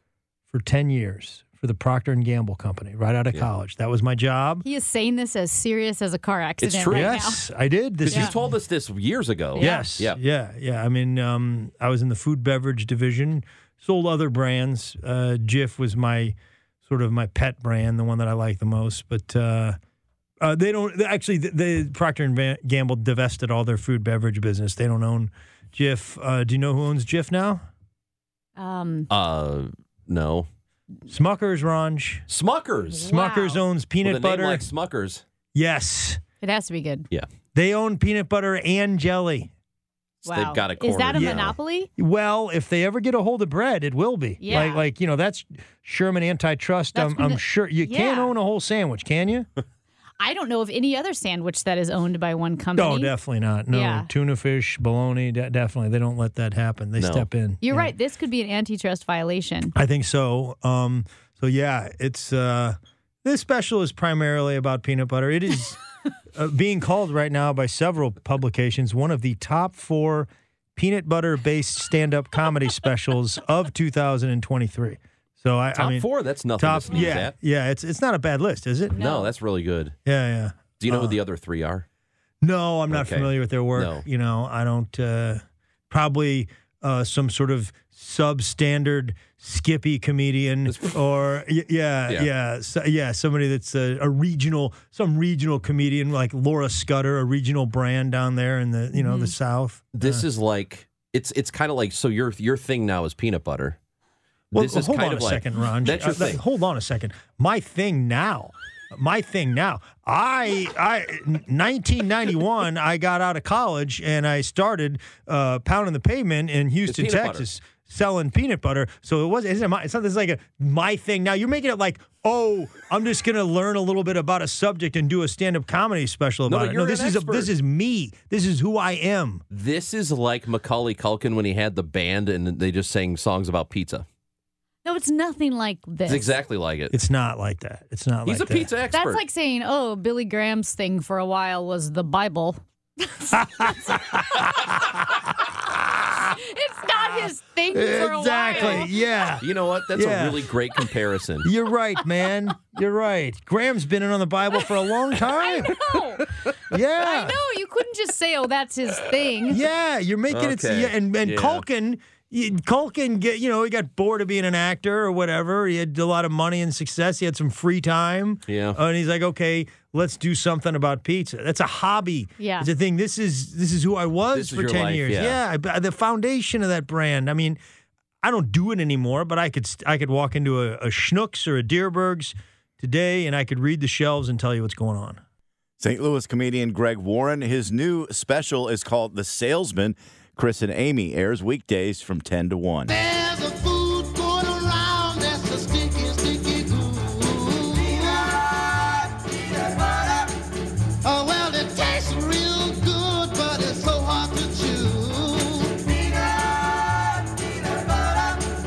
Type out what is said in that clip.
for 10 years for the Procter and Gamble company right out of college. That was my job. he is saying this as serious as a car accident true. right yes, I did. This Because is you told us this years ago. Yes. Oh, Yeah. Yeah. Yeah. I mean, um, I was in the food beverage division, sold other brands. Uh, Jif was my sort of my pet brand, the one that I like the most. But uh, uh, they don't they- actually. The, the Procter and Van- Gamble divested all their food beverage business. They don't own Jif. Uh, do you know who owns Jif now? now. Um, Uh, no. Smucker's Ranch. Smuckers. Smucker's Wow. owns With a peanut name butter. like Smuckers. yes, it has to be good. Yeah. they own peanut butter and jelly. So Wow. They've got a Is that a cornered. Yeah. monopoly? Well, if they ever get a hold of bread, it will be. Yeah. Like, like you know, that's Sherman antitrust. That's I'm, gonna- I'm sure you can't Yeah. own a whole sandwich, can you? I don't know of any other sandwich that is owned by one company. no, definitely not. No, Yeah. tuna fish, bologna, de- definitely. They don't let that happen. They No. step in. You're Yeah. right. This could be an antitrust violation. I think so. Um, so yeah, it's uh, this special is primarily about peanut butter. It is uh, being called right now by several publications one of the top four peanut butter based stand up comedy specials of 2023. So I, Top I mean, four? That's nothing. Top, to sneeze yeah, at. yeah. It's it's not a bad list, is it? No. that's really good. Yeah, yeah. Do you know who Uh. the other three are? No, I'm not Okay. familiar with their work. No. You know, I don't. Uh, probably uh, some sort of substandard Skippy comedian, or y- yeah, Yeah. yeah, yeah, so, yeah, somebody that's a, a regional, some regional comedian like Laura Scudder, a regional brand down there in the you know the South. This is like it's it's kind of like so your your thing now is peanut butter. Well, this is hold kind on of a like second, Ron. That's your Uh, th- thing. Hold on a second. My thing now my thing now. I I 1991 I got out of college and I started uh, pounding the pavement in Houston, peanut butter. Texas, selling peanut butter. So it was it isn't my it's not this is like a my thing now. You're making it like oh I'm just gonna learn a little bit about a subject and do a stand up comedy special No, about it. you're No, an this is expert. this is me. This is who I am. This is like Macaulay Culkin when he had the band and they just sang songs about pizza. No, it's nothing like this. It's exactly like it. It's not like that. It's not He's like a that. pizza expert. That's like saying, oh, Billy Graham's thing for a while was the Bible. it's not his thing for a Exactly. while. Yeah. you know what? That's Yeah. a really great comparison. You're right, man. You're right. Graham's been in on the Bible for a long time. No, Yeah. no, you couldn't just say, oh, that's his thing. Yeah, you're making it. Okay, Yeah, and and yeah. Culkin, you- Culkin, get you know, he got bored of being an actor or whatever. He had a lot of money and success. He had some free time. Yeah. Uh, and he's like, okay, let's do something about pizza. That's a hobby. Yeah. it's a thing. This is this is who I was This is for your ten life, years. yeah. I- but the foundation of that brand. I mean, I don't do it anymore, but I could st- I could walk into a, a Schnucks or a Deerberg's today, and I could read the shelves and tell you what's going on. St. Louis comedian Greg Warren. His new special is called The Salesman. Chris and Amy airs weekdays from 10 to 1. There's a food going around that's a stinky, stinky goo. Oh, well, it tastes real good, but it's so hard to chew.